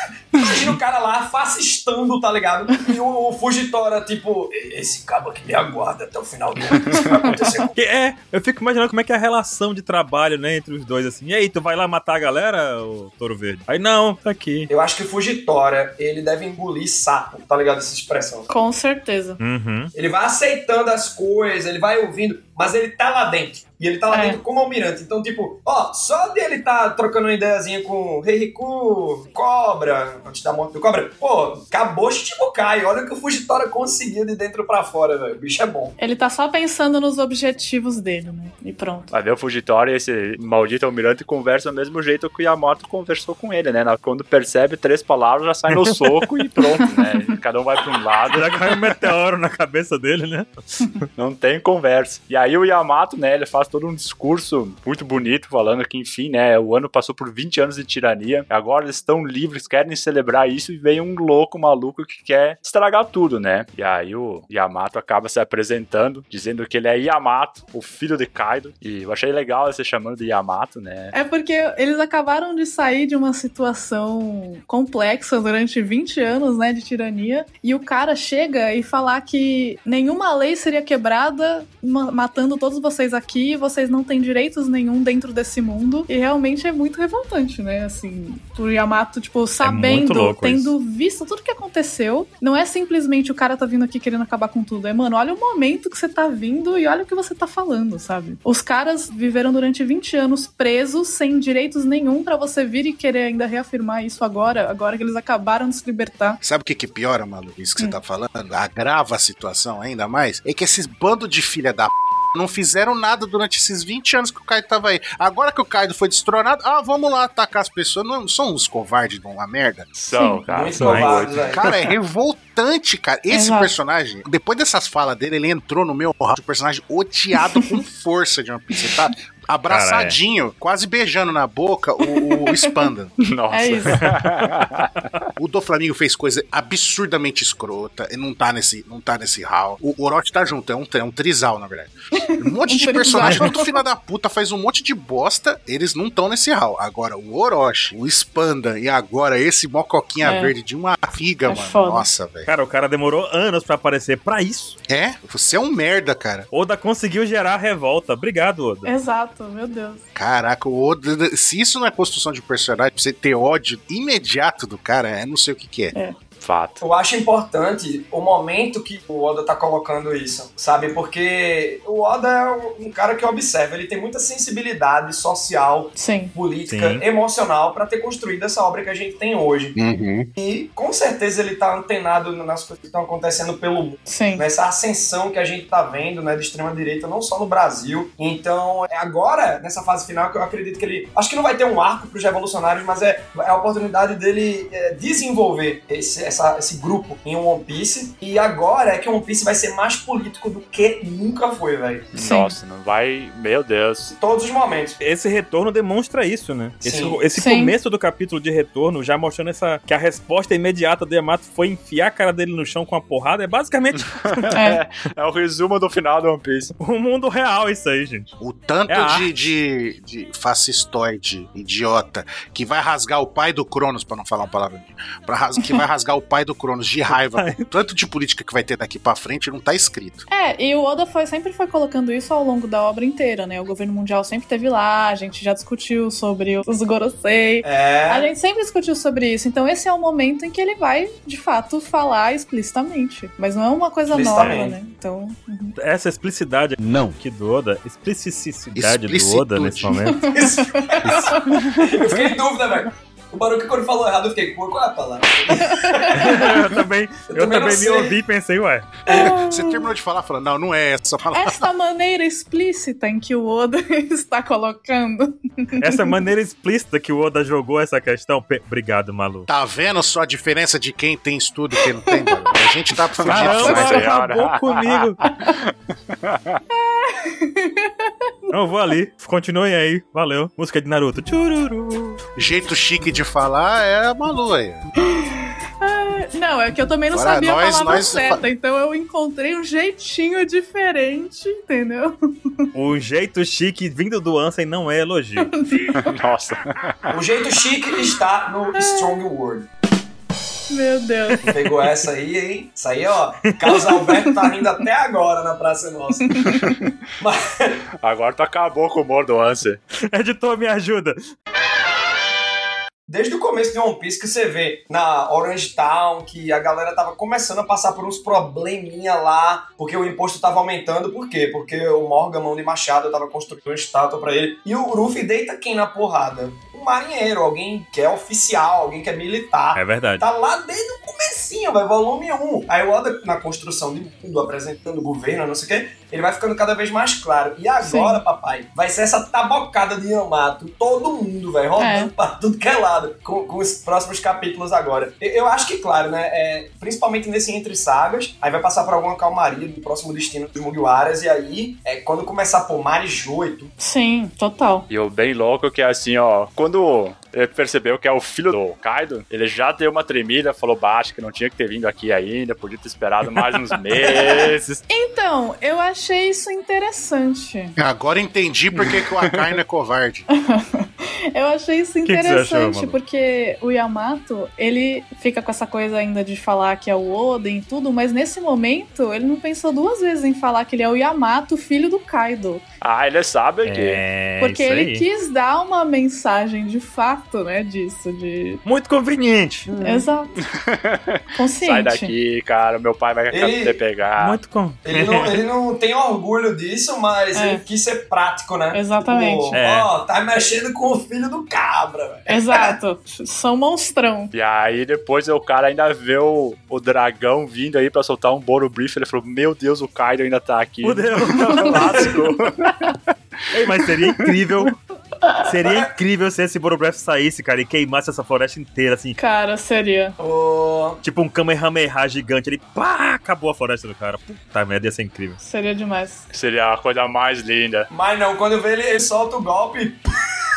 Imagina o cara lá fascistando, tá ligado? E o, o Fugitória, tipo, "E- esse cabo aqui me aguarda até o final do ano. Isso que vai acontecer com Que é, eu fico imaginando como é que é a relação de trabalho, né, entre os dois, assim. E aí, tu vai lá matar a galera, o Touro Verde? Aí, não, tá aqui. Eu acho que Fugitória, ele deve engolir sapo, tá ligado? Essa expressão. Com certeza. Uhum. Ele vai aceitando as coisas, ele vai ouvindo, mas ele tá lá dentro. E ele tá lá É. dentro como almirante. Então, tipo, ó, só dele tá trocando uma ideiazinha com o Rei Riku, Cobra, antes da morte do Cobra. Pô, acabou Shichibukai. Olha o que o Fujitora conseguiu de dentro pra fora, velho. O bicho é bom. Ele tá só pensando nos objetivos dele, né? E pronto. Vai ver o Fugitório e esse maldito almirante conversa do mesmo jeito que o Yamato conversou com ele, né? Na- Quando percebe três palavras, já sai no soco e pronto, né? Cada um vai pra um lado, Já caiu um meteoro na cabeça dele, né? não tem conversa. E aí o Yamato, né, ele faz todo um discurso muito bonito, falando que, enfim, né, o ano passou por 20 anos de tirania, agora eles estão livres, querem celebrar isso, e vem um louco maluco que quer estragar tudo, né? E aí o Yamato acaba se apresentando, dizendo que ele é Yamato, o filho de Kaido, e eu achei legal ele ser chamando de Yamato, né? É porque eles acabaram de sair de uma situação complexa durante 20 anos, né, de tirania, e o cara chega e falar que nenhuma lei seria quebrada ma- matando todos vocês aqui, vocês não têm direitos nenhum dentro desse mundo, e realmente é muito revoltante, né, assim, pro Yamato, tipo, sabendo, louco tendo visto tudo que aconteceu, não é simplesmente o cara tá vindo aqui querendo acabar com tudo, é, mano, olha o momento que você tá vindo e olha o que você tá falando, sabe? Os caras viveram durante 20 anos presos, sem direitos nenhum pra você vir e querer ainda reafirmar isso agora, agora que eles acabaram de se libertar. Sabe o que, que piora, Malu? Isso que você tá falando? Agrava a situação ainda mais? É que esses bando de filha da p... não fizeram nada durante esses 20 anos que o Kaido tava aí. Agora que o Kaido foi destronado, ah, vamos lá atacar as pessoas. Não são uns covardes de uma merda. São, Sim. cara. é Muito são. covarde, velho. Cara, é revoltante, cara. Esse Exato. personagem, depois dessas falas dele, ele entrou no meu rádio, um personagem odiado com força de uma Piece. Ele tá abraçadinho, quase beijando na boca o, o Spanda. Nossa. É isso. O Doflamingo fez coisa absurdamente escrota. Ele não tá nesse, não tá nesse hall. O Orochi tá junto, é um, é um trisal, na verdade. Um monte Um de trisal. personagem, outro filho da puta, faz um monte de bosta. Eles não estão nesse hall. Agora, o Orochi, o Spanda e agora esse mocoquinha É. verde de uma figa, É mano. foda. Nossa, velho. Cara, o cara demorou anos pra aparecer pra isso. É? Você é um merda, cara. Oda conseguiu gerar a revolta. Obrigado, Oda. Exato, meu Deus. Caraca, o Oda. Se isso não é construção de personagem, pra você ter ódio imediato do cara, eu não sei o que, que é. Fato. Eu acho importante o momento que o Oda tá colocando isso, sabe? Porque o Oda é um- um cara que observa, ele tem muita sensibilidade social, Sim. política, Sim. emocional pra ter construído essa obra que a gente tem hoje. Uhum. E com certeza ele tá antenado nas coisas que estão acontecendo pelo mundo, Sim. nessa ascensão que a gente tá vendo, né, de extrema direita, não só no Brasil. Então, é agora, nessa fase final, que eu acredito que ele. Acho que não vai ter um arco pros revolucionários, mas é, é a oportunidade dele é, desenvolver esse, essa- esse grupo em um One Piece. E agora é que One Piece vai ser mais político do que nunca foi, velho. Sim. Nossa, não vai. Meu Deus. Em todos os momentos. Esse retorno demonstra isso, né? Esse, Sim. esse Sim. começo do capítulo de retorno já mostrando essa que a resposta imediata do Yamato foi enfiar a cara dele no chão com a porrada. É basicamente É. É o resumo do final do One Piece. o mundo real isso aí, gente. O tanto É a de, de, de fascistoide, idiota, que vai rasgar o pai do Cronos, pra não falar uma palavra, pra ras- que vai rasgar o pai do Cronos de raiva. com o tanto de política que vai ter daqui pra frente não tá escrito. É, e o Oda foi, sempre foi colocando isso ao longo da obra inteira, né? O governo mundial sempre teve lá, a gente já discutiu sobre os Gorosei. A É. gente sempre discutiu sobre isso, então esse é o momento em que ele vai, de fato, falar explicitamente. Mas não é uma coisa nova, Explicitamente. né? Então, uhum. Essa explicidade Não. aqui do Oda, explicicidade do Explicitude. Oda nesse momento. eu fiquei em dúvida, velho. O Baruque, quando falou errado, eu fiquei, pô, qual é a palavra? eu também, eu Eu também não também me sei. ouvi e pensei, ué. Você terminou de falar, falando, não, não é essa palavra. essa maneira explícita em que o Oda está colocando. Essa maneira explícita que o Oda jogou essa questão. Pe- Obrigado, Malu. Tá vendo só a diferença de quem tem estudo e quem não tem? mano? A gente tá fugindo. Nossa Caramba, demais. cara, Senhora. acabou comigo. Não, eu vou ali. Continuem aí. Valeu. Música de Naruto. Tchururu. é. Jeito chique de falar é a Malu aí. Não, é que eu também não Fora sabia nós, a palavra nós- certa, então eu encontrei um jeitinho diferente, entendeu? O Um jeito chique vindo do Ansem não é elogio. Nossa. O jeito chique está no Strong World. Meu Deus. Pegou essa aí, hein? Isso aí, ó. Carlos Alberto tá rindo até agora na Praça Nossa. Agora tu acabou com o humor do Ansem. Editor, me ajuda. Desde o começo de One Piece que você vê na Orange Town que a galera tava começando a passar por uns probleminha lá, porque o imposto tava aumentando. Por quê? Porque o Morgan Mão de Machado tava construindo uma estátua pra ele. E o Ruffy deita quem na porrada? Um marinheiro, alguém que é oficial, alguém que é militar. É verdade. Tá lá desde o comecinho, vai volume 1. Aí o Oda, na construção de mundo, apresentando o governo, não sei o quê, ele vai ficando cada vez mais claro. E agora, papai, vai ser essa tabocada de Yamato. Todo mundo, velho, rodando pra tudo que é lado, com, com os próximos capítulos agora. Eu, eu acho que, claro, né, é, principalmente nesse entre sagas, aí vai passar por alguma calmaria do próximo destino dos Mugiwaras, e aí, é, quando começar por Marijô e tudo, Sim, total. E o bem louco que é assim, ó. Quando ele percebeu que é o filho do Kaido, ele já deu uma tremida, falou baixo que não tinha que ter vindo aqui ainda, podia ter esperado mais uns meses. Então, eu achei isso interessante. Agora entendi por que, que o Akainu é covarde. Eu achei isso que você achou, interessante, Manu? porque o Yamato, ele fica com essa coisa ainda de falar que é o Oden e tudo, mas nesse momento ele não pensou duas vezes em falar que ele é o Yamato, filho do Kaido. Ah, ele sabe que. É, porque isso ele aí. quis dar uma mensagem de fato, né, disso, de... Muito conveniente. Hum. Exato. Consciente. Sai daqui, cara, meu pai vai Ele- te pegar. Muito com... ele não, ele não tem orgulho disso, mas É. ele quis ser prático, né? Exatamente. Tipo, É. Ó, tá mexendo com o filho do cabra, velho. Exato. São monstrão. E aí depois o cara ainda vê o, o dragão vindo aí pra soltar um Boro Brief, ele falou, meu Deus, o Kaido ainda tá aqui. Fudeu. Clássico. Ei, mas seria incrível. Seria incrível se esse Borobreath saísse, cara, e queimasse essa floresta inteira, assim. Cara, seria. Ô, Tipo um Kamehameha gigante. Ele pá, acabou a floresta do cara. Puta merda, ia ser incrível. Seria demais. Seria a coisa mais linda. Mas não, quando vê ele, ele solta o golpe.